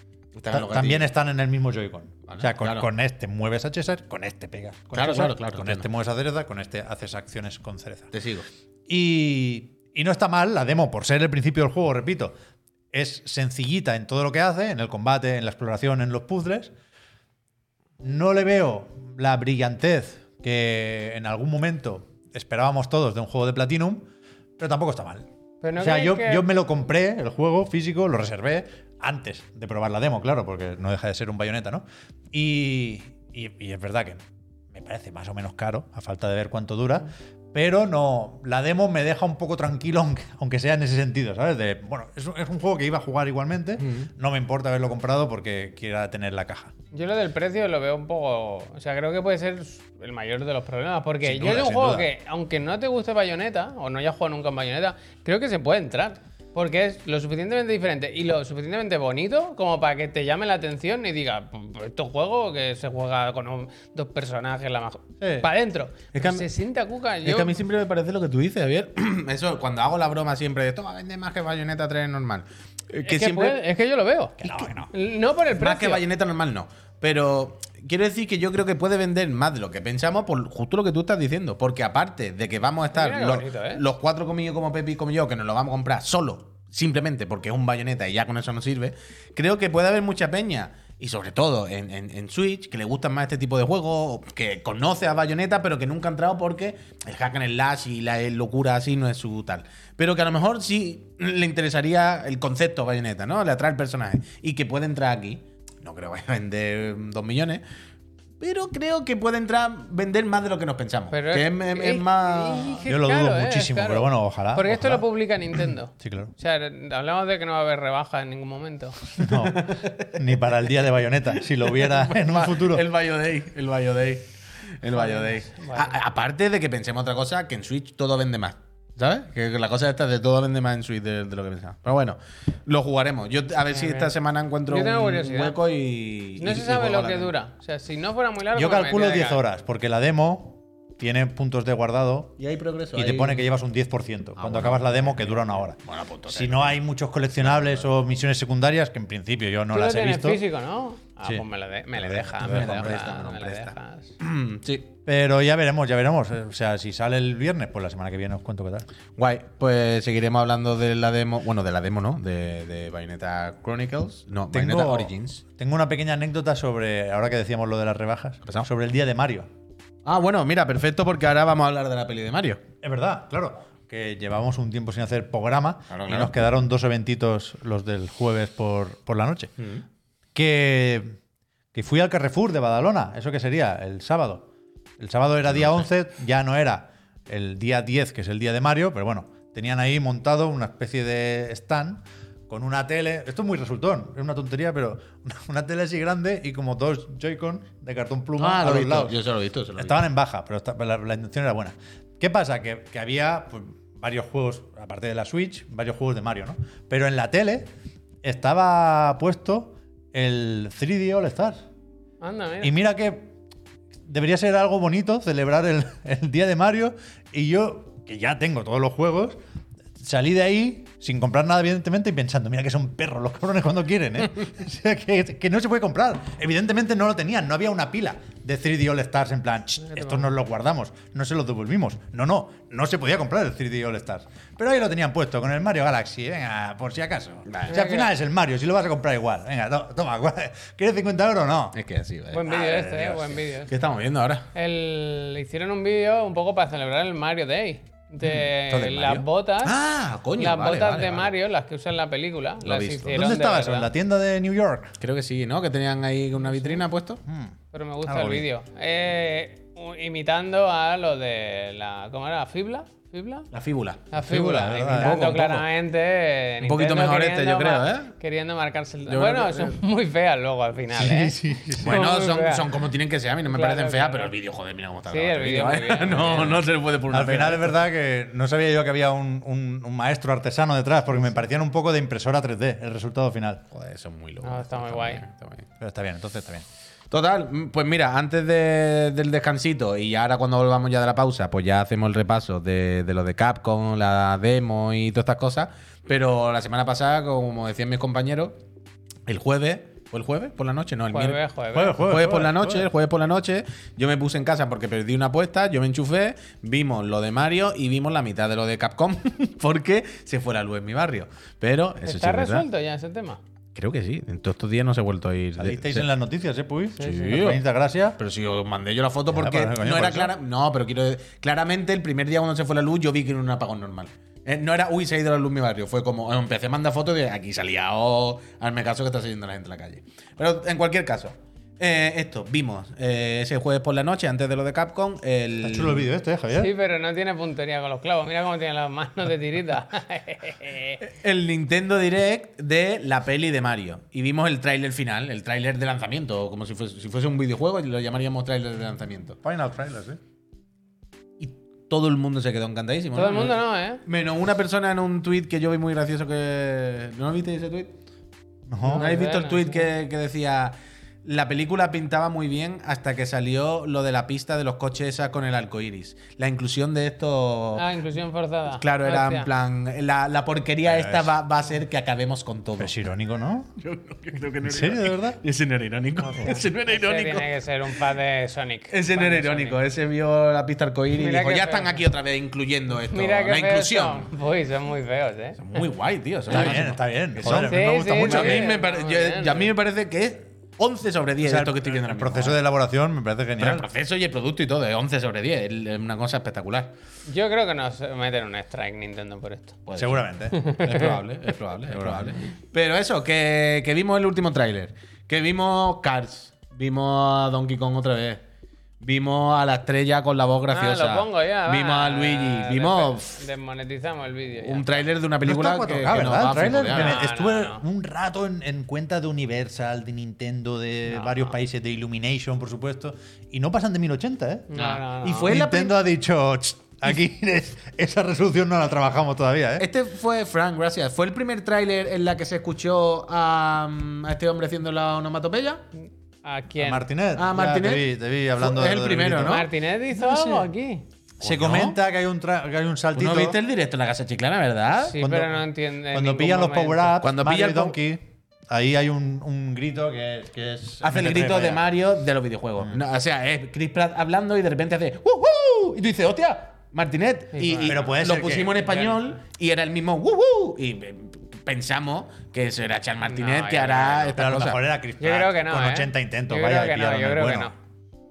Está ta- lo que también digo. están en el mismo Joy-Con. Vale, o sea, con, claro. con este mueves a Cheshire, con este pegas. Con Claro, Cheshire, claro, claro, Con entiendo. este mueves a Cereza, con este haces acciones con Cereza. Te sigo. Y, y no está mal la demo, por ser el principio del juego, repito. Es sencillita en todo lo que hace, en el combate, en la exploración, en los puzzles. No le veo la brillantez que en algún momento esperábamos todos de un juego de Platinum, pero tampoco está mal. Pero no o sea, creéis yo, que- yo me lo compré, el juego físico, lo reservé antes de probar la demo, claro, porque no deja de ser un bayoneta, ¿no? Y, y- y es verdad que me parece más o menos caro, a falta de ver cuánto dura, Pero no, la demo me deja un poco tranquilo, aunque, aunque sea en ese sentido, ¿sabes? De, bueno, es, un- es un juego que iba a jugar igualmente, no me importa haberlo comprado porque quiera tener la caja. Yo lo del precio lo veo un poco. O sea, creo que puede ser el mayor de los problemas. Porque Sin yo duda, es un sin juego duda. que, aunque no te guste Bayonetta, o no hayas jugado nunca en Bayonetta, creo que se puede entrar. Porque es lo suficientemente diferente y lo suficientemente bonito como para que te llame la atención y diga, "Pues, esto es juego que se juega con un- dos personajes, la mejor. Sí. Para adentro. Es que a mí- se siente a cuca. Es yo- que a mí siempre me parece lo que tú dices, Javier. Eso, cuando hago la broma siempre de esto va a vender más que Bayonetta 3 normal. Eh, es que puede- es que yo lo veo. no, que no. No por el precio. Más que bayoneta normal, no. Pero quiero decir que yo creo que puede vender más de lo que pensamos por justo lo que tú estás diciendo. Porque aparte de que vamos a estar Mira qué los, bonito, ¿eh? los cuatro comillos como Pepi y como yo, que nos lo vamos a comprar solo, simplemente porque es un bayoneta y ya con eso no sirve, creo que puede haber mucha peña. Y sobre todo en, en- en Switch, que le gustan más este tipo de juegos, o que conoce a Bayonetta, pero que nunca ha entrado porque el hack and slash y la locura así no es su tal. Pero que a lo mejor sí le interesaría el concepto Bayonetta, ¿no? Le atrae el personaje. Y que puede entrar aquí. No creo que vaya a vender dos millones. Pero creo que puede entrar vender más de lo que nos pensamos. Pero que es- es, es- es- es más. es que Yo lo dudo eh, muchísimo, es caro. pero bueno, ojalá, Porque esto lo ojalá. publica Nintendo. Sí, claro. O sea, hablamos de que no va a haber rebaja en ningún momento. No, ni para el día de Bayonetta, si lo hubiera en un futuro. El Bayo Day. El Bayo Day. El Bayo Day. Vale. A- aparte de que pensemos otra cosa, que en Switch todo vende más. ¿Sabes? Que la cosa esta de todo vende más en Switch de, de lo que pensaba. Pero bueno, lo jugaremos. Yo a ver si bien. esta semana encuentro Yo tengo un curiosidad. hueco y. No y- se y sabe juego a lo la que demo. dura. O sea, si no fuera muy largo. Yo me calculo metía de 10 cara. horas, porque la demo tiene puntos de guardado Y hay progreso. y te hay- pone que llevas un 10%. Ah, Cuando acabas la demo, que dura una hora. Bueno, pues, entonces, eh. Si no hay muchos coleccionables o misiones secundarias, que en principio yo no Tú las lo he tienes visto, físico, ¿no? Ah, Sí. pues me lo, de- me Me lo lo deja, deja, me me lo lo deja, presta, me me lo lo presta. dejas. Sí. pero ya veremos, ya veremos. O sea, si sale el viernes, pues la semana que viene os cuento qué tal. Guay, pues seguiremos hablando de la demo. Bueno, de la demo, ¿no? De, de Bayonetta Chronicles. No, Bayonetta Origins. tengo una pequeña anécdota sobre, ahora que decíamos lo de las rebajas, Empezamos. sobre el día de Mario. Ah, bueno, mira, perfecto, porque ahora vamos a hablar de la peli de Mario. Es verdad, claro. Que llevamos un tiempo sin hacer programa Claro, y claro. nos quedaron dos eventitos los del jueves por, por la noche. Mm. Que, que fui al Carrefour de Badalona, eso que sería el sábado. El sábado era día 11, ya no era el día 10, que es el día de Mario, pero bueno, tenían ahí montado una especie de stand con una tele. Esto es muy resultón, es una tontería, pero una, una tele así grande y como dos Joy-Con Ah, de cartón pluma a he los visto. lados. Yo se Ah, lo he visto, se lo he Estaban en baja, pero esta- la, la intención era buena. ¿Qué pasa? Que, que había pues, varios juegos, aparte de la Switch, varios juegos de Mario, ¿no? Pero en la tele estaba puesto el 3D All Stars. Anda, mira. Y mira que debería ser algo bonito celebrar el, el día de Mario. Y yo, que ya tengo todos los juegos, salí de ahí sin comprar nada, evidentemente, y pensando, mira que son perros los cabrones cuando quieren, ¿eh? o sea, que, que no se puede comprar. Evidentemente no lo tenían, no había una pila de 3D All Stars en plan, "Ch, estos nos los guardamos, no se los devolvimos. No, no, no se podía comprar el 3D All Stars. Pero ahí lo tenían puesto con el Mario Galaxy, venga, por si acaso. O sea, al final es el Mario, si lo vas a comprar igual. Venga, to- toma, guarda. ¿quieres 50 euros o no? visto. Es que así, ¿vale? Buen vídeo Madre este, de eh, Dios, buen sí. vídeo. ¿Qué estamos viendo ahora? El- Hicieron un vídeo un poco para celebrar el Mario Day. De ¿Esto del las Mario? botas. Ah, coño, Las vale, botas vale, de vale. Mario, las que usan en la película. Lo he las visto. hicieron ¿Dónde de estaba eso? ¿En verdad. la tienda de New York? Creo que sí, ¿no? Que tenían ahí una vitrina puesto. Pero me gusta Ah, Algo el vi. vídeo. Eh, u- imitando a lo de la. ¿Cómo era? ¿La fibla? ¿Fibla? La fíbula. La fíbula, fibla. ¿verdad? Imitando Un poco, un poco. claramente. Un poquito mejor este, yo creo, ¿eh? Queriendo marcarse el. Yo creo bueno, que- son muy feas luego al final, ¿eh? sí, sí, sí. Bueno, muy son, feas. son como tienen que ser. A mí no me Claro, parecen feas, claro. pero el vídeo, joder, mira cómo está Sí, grabado el este vídeo vídeo, muy ¿eh? bien, muy No, bien. no se le puede poner una Al final pega. es verdad que no sabía yo que había un, un- un maestro artesano detrás, porque me parecían un poco de impresora 3D el resultado final. Joder, son muy locos. No, está muy guay. bien, está muy bien. Pero está bien, entonces está bien. Total, mm, pues mira, antes de- del descansito y ahora cuando volvamos ya de la pausa, pues ya hacemos el repaso de, de lo de Capcom, la demo y todas estas cosas. Pero la semana pasada, como decían mis compañeros, el jueves, ¿o el jueves por la noche? No, el Jueves, miércoles. jueves. Jueves, Jueves, por la jueves, noche, jueves. el jueves por la noche, yo me puse en casa porque perdí una apuesta, yo me enchufé, vimos lo de Mario y vimos la mitad de lo de Capcom porque se fue la luz en mi barrio. Pero eso sí Está es verdad. resuelto ya ese tema. Creo que sí, en todos estos días no se ha vuelto a ir. de- Salisteis se- en las noticias, ¿eh, Puy? Sí, sí. gracias. pero si os mandé yo la foto Ya, porque pero, coño, no por era eso. clara. No, pero quiero claramente el primer día cuando se fue la luz yo vi que era un apagón normal. Eh, No era, uy, se ha ido la luz en mi barrio. Fue como, eh, empecé a mandar fotos de aquí salía, oh, hazme caso que está saliendo la gente a la calle. Pero en cualquier caso, Eh, esto, vimos eh, ese jueves por la noche, antes de lo de Capcom, el. Está chulo el vídeo este, ¿eh, Javier. Sí, pero no tiene puntería con los clavos. Mira cómo tiene las manos de tirita. eh. El Nintendo Direct de la peli de Mario. Y vimos el tráiler final, el tráiler de lanzamiento, como si fuese, si fuese un videojuego, lo llamaríamos tráiler de lanzamiento. Final trailer, ¿eh? sí. Y todo el mundo se quedó encantadísimo. Todo el mundo no, ¿eh? Menos una persona en un tweet que yo vi muy gracioso que. ¿No viste ese tweet? No. ¿No habéis visto el Bueno, tweet sí. que, que decía la película pintaba muy bien hasta que salió lo de la pista de los coches esa con el arco iris? La inclusión de esto. Ah, inclusión forzada. claro, era Hostia. en plan. La, la porquería Pero esta es- va, va a ser que acabemos con todo. Pero es irónico, ¿no? Yo no- yo creo que no ¿En serio, de verdad? Ese no era irónico. Ese no era Ese irónico. tiene que ser un fan de Sonic. Ese no Fan era de Sonic. irónico. Ese vio la pista arcoíris y Mira dijo: qué Ya feo. están aquí otra vez incluyendo esto. Mira qué la feos inclusión. Son. Uy, son muy feos, ¿eh? Son Muy guay, tío. son Está muy- bien, está bien. que Joder, son- a mí me Sí, gusta sí, mucho. a, sí. mí me Muy pare- bien, yo- muy y a mí me parece que es 11 sobre 10 O sea, esto que estoy viendo ahora El mismo. ¿eh? proceso de elaboración me parece Pero el genial. proceso y el producto y todo, es 11 sobre 10, es una cosa espectacular. Yo creo que nos meten un strike Nintendo por esto. Puede ser. Seguramente. Es probable, es probable, es probable. Pero eso, que, que vimos el último tráiler, que vimos Cars, vimos a Donkey Kong otra vez, vimos a la estrella con la voz graciosa, Ah, lo pongo ya. va. Ah, vimos a Luigi, vimos Despe- desmonetizamos el vídeo. ya. un tráiler de una película No está que, 4K, que nos ¿verdad? va a El tráiler. flipotear. No, Me- Estuve no, un rato en, en cuenta de Universal, de Nintendo, de varios países, de Illumination, por supuesto. Y no pasan de 1080, ¿eh? No, no, no. Y fue- la Nintendo ha dicho, "Ch, aquí es- esa resolución no la trabajamos todavía, ¿eh? Este fue Frank, gracias. ¿Fue el primer tráiler en la que se escuchó a, a este hombre haciendo la onomatopeya? ¿A quién? Martinet. Ah, ya Martinet. Te vi, te vi hablando Es de el lo del primero, grito. ¿no? ¿Martínez hizo No sé. algo aquí? Se ¿No? comenta que hay un, tra- que hay un ¿Tú saltito. no viste el directo en la casa chiclana, verdad? Sí, Cuando- pero no entiende. en Cuando ningún pillan los momento. Cuando power-ups, cuando pilla pilla el el po- Donkey, ahí hay un, un grito que, que es... Hace el MP3 grito para de allá. Mario de los videojuegos. No, o sea, es Chris Pratt hablando y de repente hace ¡Woohoo! Y tú dices, ¡hostia! Martinet. Y, y Pero puede lo ser que- pusimos en español y era el mismo ¡Woohoo! Y eh, pensamos que eso era Charles Martinet No, que yo hará creo que Pero esta a lo cosa. mejor era Chris Yo Pratt creo que no. con ¿eh? 80 intentos. Yo vaya, creo que no, pillaron yo el creo que bueno. no.